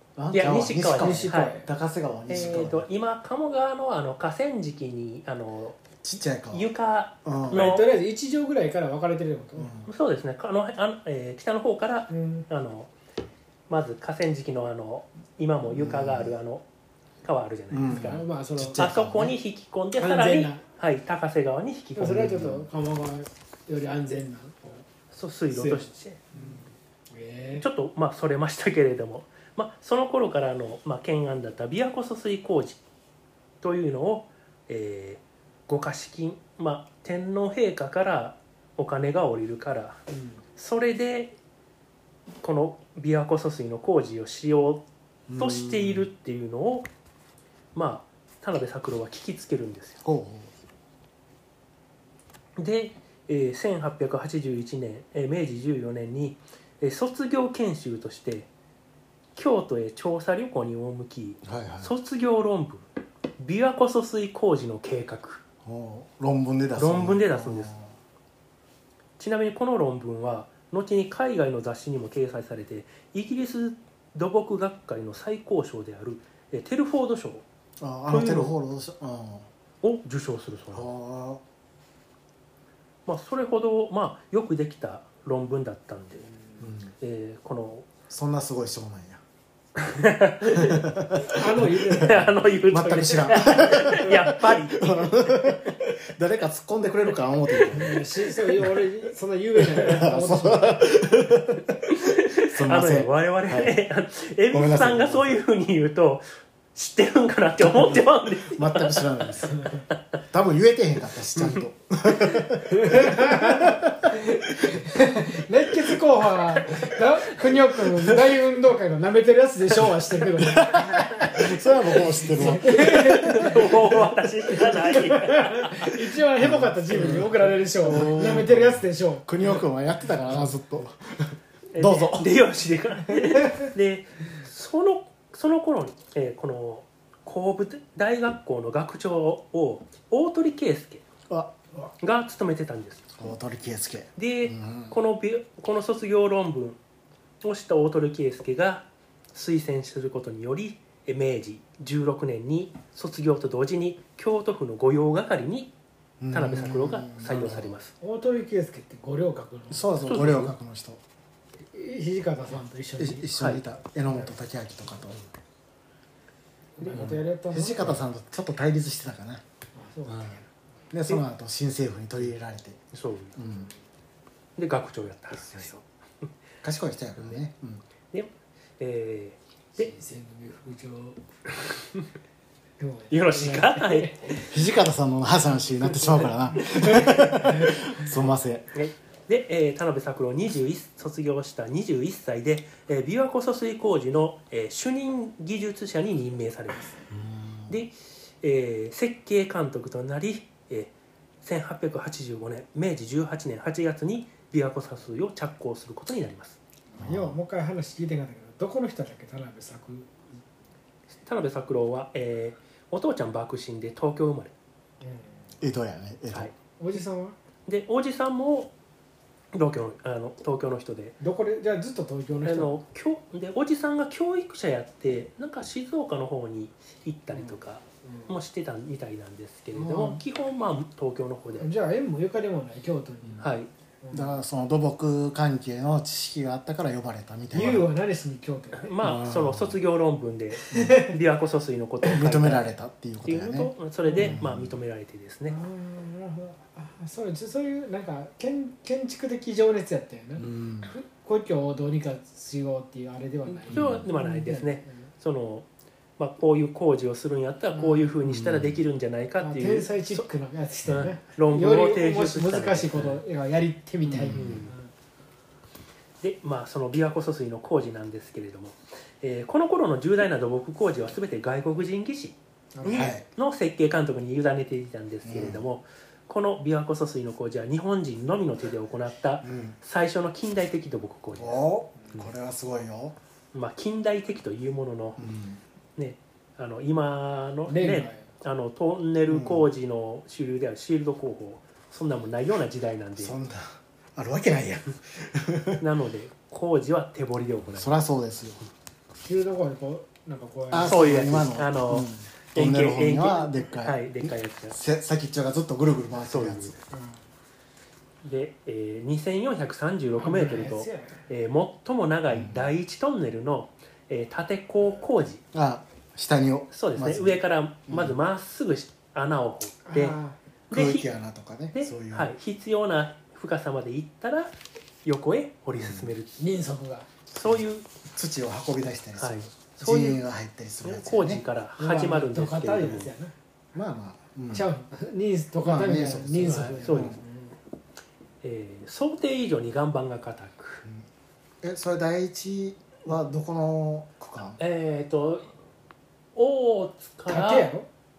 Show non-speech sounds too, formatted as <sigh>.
あいやじゃあ西側西川はい高瀬川西え川、ー、と今鴨川のあの河川敷にあのちっちゃい川床うんのまあとりあえず一条ぐらいから分かれてるようなこうそうですねあのあの、えー北の方からとうんあのまず河川敷のあの今も床があるあの川あるじゃないですか、うんまあそのちっちゃいあそこに引き込んで安さ全ならに、はい、高瀬川に引きでも込そんれはちでょっと鴨川より安全なそう水路としてえちょっとまあそれましたけれども、まあ、その頃からの、まあ、懸案だった琵琶湖疎水工事というのを、えーご貸金、まあ、天皇陛下からお金が下りるからえうんそれでこの琵琶湖疎水の工事をしようとしているっていうのを、まあ、田辺作郎は聞きつけるんですよほうほで、えー1881年、えー明治14年に、えー卒業研修として京都へ調査旅行に赴きうはいはい卒業論文琵琶湖疎水工事の計画ほう論文で出す論文で出すんですちなみにこの論文は後に海外の雑誌にも掲載されてイギリス土木学会の最高賞である、えーテルフォード賞ああのテルホールどうしたうんを受賞するそうなんですあまあ、それほど、まあ、よくできた論文だったんで、ーうんえーこの <laughs> そんなすごい人もないやあの言うてあの言うと全く知 <laughs> らんや <laughs> っぱり誰か突っ込んでくれるか思ってるた <laughs> しそう俺そんな有名じゃないから思ってしすまうあみのませねん我々はね、あの <laughs> エごめビんスなささいんがそういうふうに言うと知ってるんかなって思ってまうんです <laughs> 全く知らないです多分言えてへんかったしちゃん <laughs> と熱血後半はな邦夫君の大運動会の舐めてるやつで昭和してるけどねそれは僕も知ってるわもう私知らない一番ヘボかったジムに送られる賞舐めてるやつでしょ国尾君はやってたからなずっとどうぞでよろしいでかでそのその頃に、えーこの工部大学校の学長を大鳥圭介あが務めてたんです大鳥圭介で、うんこのびこの卒業論文をした大鳥圭介が推薦することによりえ明治16年に卒業と同時に京都府の御用係に田辺作郎が採用されます大鳥圭介って五稜郭のそうそうそう五稜郭の人土方さんと一緒いに一緒にいた、榎本武明とかとまたやりやったの土方さんとちょっと対立してたかな、そうかでその後新政府に取り入れられて、そううん、で学長やったんですよ賢い人やからね、うんで,、えーで選組副長でもよろしいかはい、はい土方さんの話になってしまうからな <laughs> すんませんで、えー田辺作郎21卒業した21歳で、えー、琵琶湖疎水工事の、えー主任技術者に任命されますで、えー設計監督となり、えー1885年明治18年8月に琵琶湖疎水を着工することになります要はもう一回話聞いてなかったけどどこの人だっけ田辺作田辺作郎は、えーお父ちゃん幕臣で東京生まれ、江戸やね江戸、はい、おじさんはでおじさんも同居のあの東京の人でどこでじゃあずっと東京のあ人の教でおじさんが教育者やってなんか静岡の方に行ったりとかもしてたみたいなんですけれども、うん基本まあ東京の方で、じゃあ縁もゆかりもない京都にはいうんだからその土木関係の知識があったから呼ばれたみたい優なは何しに京都やねまあうんその卒業論文で琵琶湖疎水のことを書いた認められたっていうっこてといやうねのとそれでうんまあ認められてですね、あーなるほどあそういうそういうなんか建建築的情熱やったよね、うん故郷をどうにかしようっていうあれではない、そうではないですね、その、まあ、こういう工事をするんやったらこういうふうにしたらできるんじゃないかあっていう、天才チックなやつしたよね、そうん論文をよ提りも出ししたり難しいことがやりてみたい、うんでまあその琵琶湖疎水の工事なんですけれども、えーこの頃の重大な土木工事は全て外国人技師はいの設計監督に委ねていたんですけれども、この琵琶湖疎水の工事は日本人のみの手で行ったうん最初の近代的土木工事でおす、これはすごいよ、まあ、近代的というものの,、うんね、あの今の,、例外ね、あのトンネル工事の主流であるシールド工法、そんなもんないような時代なんでそんなあるわけないやんなので工事は手掘りで行いますそりゃそうですよ急のこにこうなんかこうやあるそういうやつ今のあのうんトンネル本にはでっかい、はいでっかいやつですせ先っちょがずっとぐるぐる回ってるやそうつで、えー、2436メートルと、えー最も長い第一トンネルの、えー縦鋼工事あ下にをそうですね、まず上からまずまっすぐし穴を掘って、であで空ひ気穴とかねでそういう、はい、必要な深さまで行ったら横へ掘り進める、ー人足がそういう、土を運び出したりすはる、い、そう人員いうが入ったりするやつ、ね、工事から始まるんですどかけれども、たいやつやまあまあ、うんなちゃう人足とかたいやつまあ人人足足やはいなそううんです、えー想定以上に岩盤が硬く、えそれ第一はどこの区間えっ、と大津か竹やらろ